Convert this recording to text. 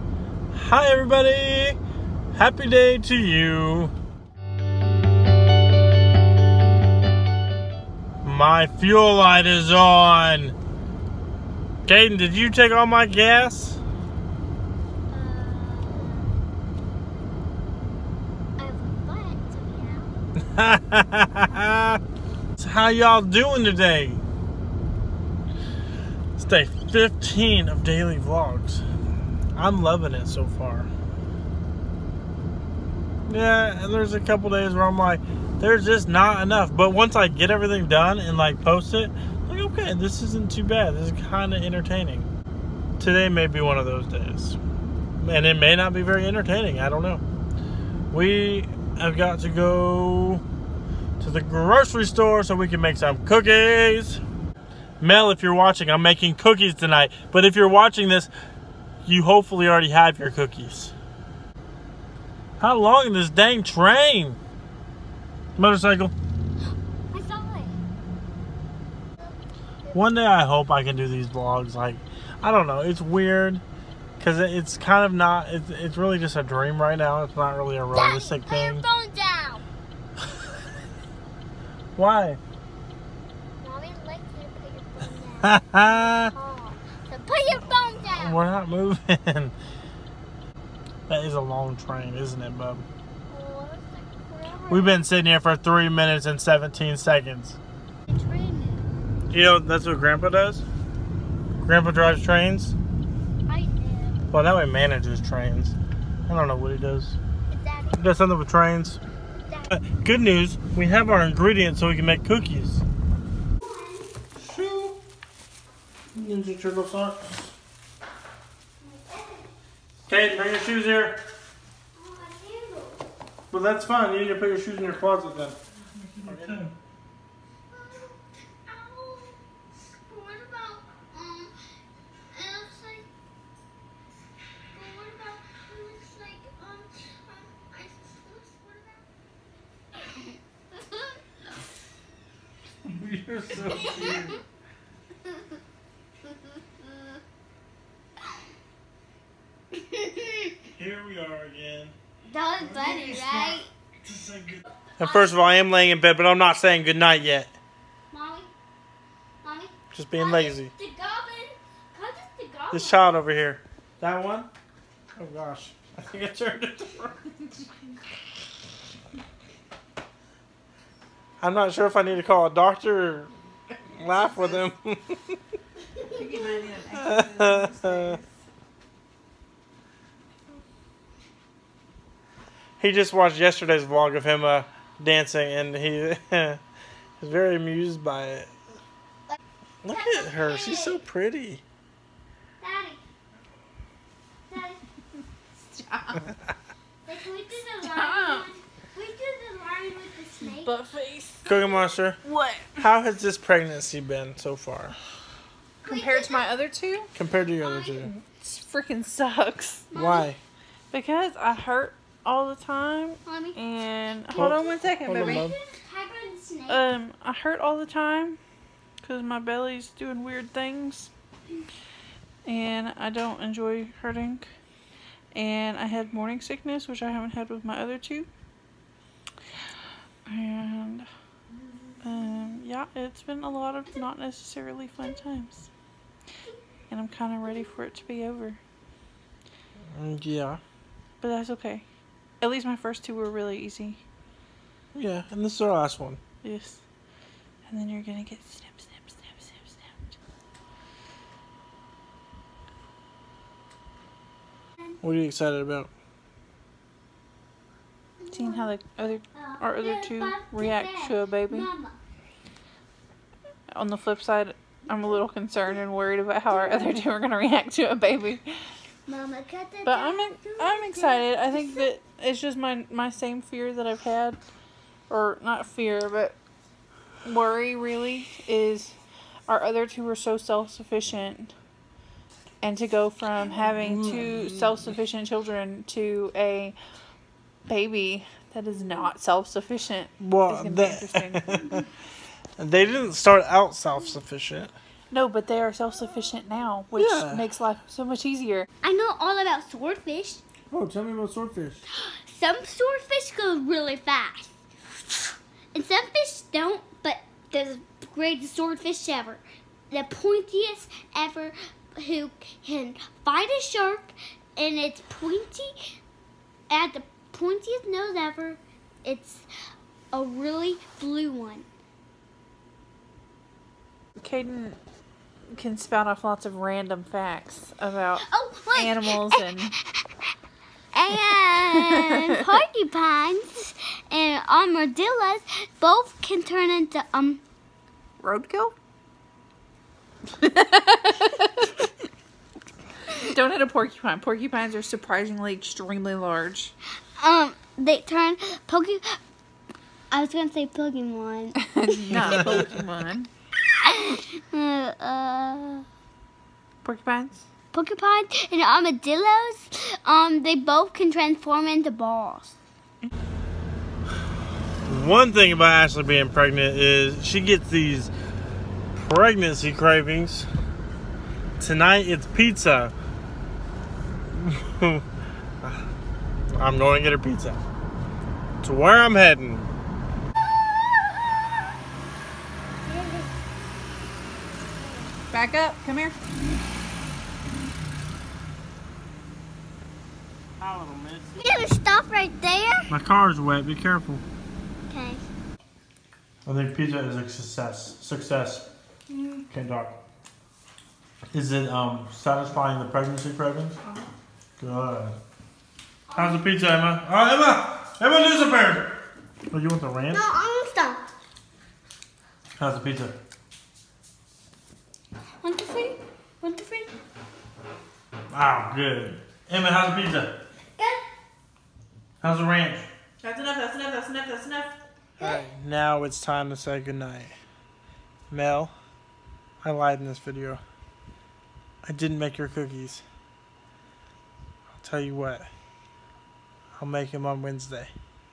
Hi, everybody. Happy day to you. My fuel light is on. Caden, did you take all my gas? so how y'all doing today? It's day 15 of daily vlogs. I'm loving it so far. Yeah, and there's a couple days where I'm like, there's just not enough. But once I get everything done and like post it, like, okay, this isn't too bad. This is kind of entertaining. Today may be one of those days. And it may not be very entertaining. I don't know. We have got to go to the grocery store so we can make some cookies. Mel, if you're watching, I'm making cookies tonight. But if you're watching this, you hopefully already have your cookies. How long is this dang train? Motorcycle. I saw it. One day I hope I can do these vlogs. Like, I don't know. It's weird because it's kind of not. It's, it's really just a dream right now. It's not really a realistic Put your thing. phone down. Why? Mommy likes you to put your phone down. Oh, so put your phone down. We're not moving. that is a long train, isn't it, bub? It's like forever. We've been sitting here for three minutes and 17 seconds. Train You know, that's what Grandpa does? Grandpa drives trains? I do. Well, that way manages trains. I don't know what he does. Daddy, He does something with trains. Uh, good news, we have our ingredients so we can make cookies. Shoo. Ninja Turtle socks. Kate, bring your shoes here. Well, that's fine. You need to put your shoes in your closet then. Okay. What about, um, it looks like, but what about, it looks like, um, um, I, what about? You're so cute. Here we are again. That was funny, right? And first of all, I am laying in bed, but I'm not saying goodnight yet. Mommy? Mommy? Just being Mommy, lazy. The goblin. The goblin? This child over here. That one? Oh gosh. I think I turned it around. I'm not sure if I need to call a doctor or laugh with him. he just watched yesterday's vlog of him uh, dancing and he was very amused by it. Look at her. She's so pretty. Daddy. Daddy. Like, we do the line? Stop. We do the line with the snake? Butt face. Cookie Monster, What? how has this pregnancy been so far Compared to my other two, compared to your other two? it freaking sucks. Why? Because I hurt all the time. Mommy. And hold on one second, Hold on, baby. Mom. Tiger and snake. Um, I hurt all the time because my belly's doing weird things, and I don't enjoy hurting. And I had morning sickness, which I haven't had with my other two. And um, yeah, it's been a lot of not necessarily fun times, and I'm kind of ready for it to be over. Mm, Yeah. But that's okay. At least my first two were really easy. Yeah, and this is our last one. Yes. And then you're gonna get snip, snip, snip, snip, snipped. What are you excited about? Seeing how the other Uh, our other two react to a baby. On the flip side, I'm a little concerned and worried about how our other two are gonna react to a baby. Mama, cut the But I'm I'm excited. I think that it's just my my same fear that I've had, or not fear, but worry really is our other two are so self sufficient, and to go from having two mm. self sufficient children to a baby that is not self sufficient Well, is gonna be interesting. they didn't start out self-sufficient. No, but they are self sufficient now, which Yeah. makes life so much easier. I know all about swordfish. Oh, tell me about swordfish. Some swordfish go really fast. And some fish don't, but the greatest swordfish ever. The pointiest ever who can fight a shark and it's pointy at the pointiest nose ever. It's a really blue one. Caden can spout off lots of random facts about Oh, animals and and porcupines and armadillos both can turn into um roadkill. Don't hit a porcupine. Porcupines are surprisingly extremely large. um they turn poke I was gonna say Pokemon. Not Pokemon. uh, uh Porcupines? Porcupines and armadillos, um, they both can transform into balls. One thing about Ashley being pregnant is she gets these pregnancy cravings. Tonight it's pizza. I'm going to get her pizza. To where I'm heading. Back up. Come here. You gotta stop right there. My car's wet. Be careful. Okay. I think pizza is a success. Success. Can't talk. Is it um satisfying the pregnancy cravings? Good. How's the pizza, Emma? Oh, Emma! Emma disappeared! Oh, you want the ranch? No, I'm stop. How's the pizza? One, two, three. One, two, three. Wow, good. Emma, how's the pizza? Good. How's the ranch? That's enough. That's enough. That's enough. That's enough. Alright, now it's time to say goodnight. Mel, I lied in this video. I didn't make your cookies. I'll tell you what. I'll make them on Wednesday.